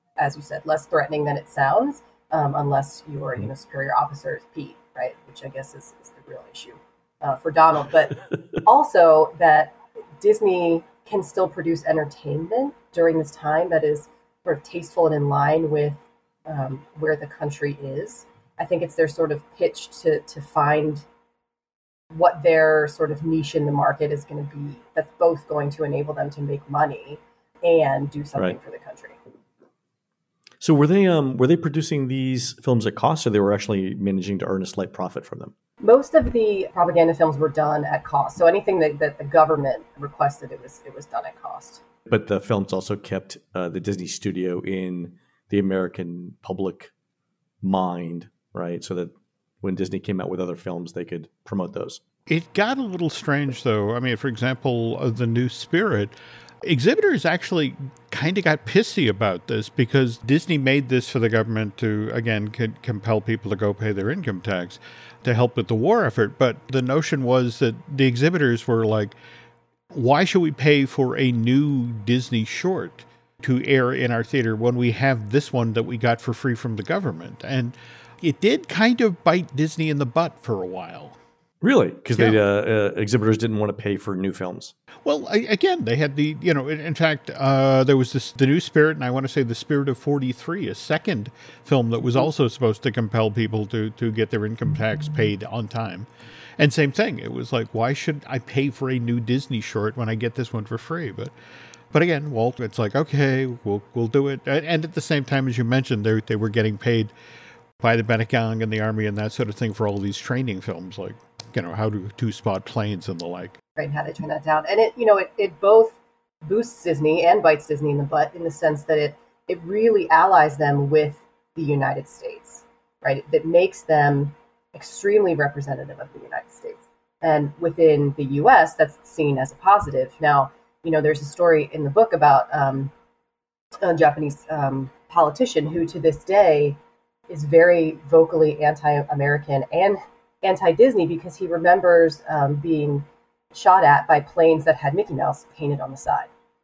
as you said, less threatening than it sounds, um, unless your you know superior officer is Pete, right? Which I guess is, is the real issue uh, for Donald. But also that Disney can still produce entertainment during this time that is sort of tasteful and in line with um, where the country is. I think it's their sort of pitch to to find what their sort of niche in the market is going to be that's both going to enable them to make money and do something Right. for the country. So were they um were they producing these films at cost, or they were actually managing to earn a slight profit from them? Most of the propaganda films were done at cost. So anything that, that the government requested, it was it was done at cost. But the films also kept uh, the Disney studio in the American public mind, right? So that when Disney came out with other films, they could promote those. It got a little strange, though. I mean, for example, uh, the new Spirit. Exhibitors actually kind of got pissy about this because Disney made this for the government to, again, compel people to go pay their income tax to help with the war effort. But the notion was that the exhibitors were like, why should we pay for a new Disney short to air in our theater when we have this one that we got for free from the government? And it did kind of bite Disney in the butt for a while. Really, because Yeah. uh, uh, exhibitors didn't want to pay for new films. Well, I, again, they had the you know. In, in fact, uh, there was this the new Spirit, and I want to say the Spirit of Forty Three, a second film that was also supposed to compel people to to get their income tax paid on time. And same thing, it was like, why should I pay for a new Disney short when I get this one for free? But but again, Walt, it's like okay, we'll we'll do it. And, at the same time, as you mentioned, they they were getting paid by the Benetgang and the army and that sort of thing for all these training films, like you know how to to spot planes and the like. right how they turn that down and it you know it, it both boosts disney and bites disney in the butt in the sense that it it really allies them with the united states right that makes them extremely representative of the united states and within the us that's seen as a positive now you know there's a story in the book about um, a japanese um, politician who to this day is very vocally anti-american and anti-disney because he remembers um, being shot at by planes that had Mickey Mouse painted on the side.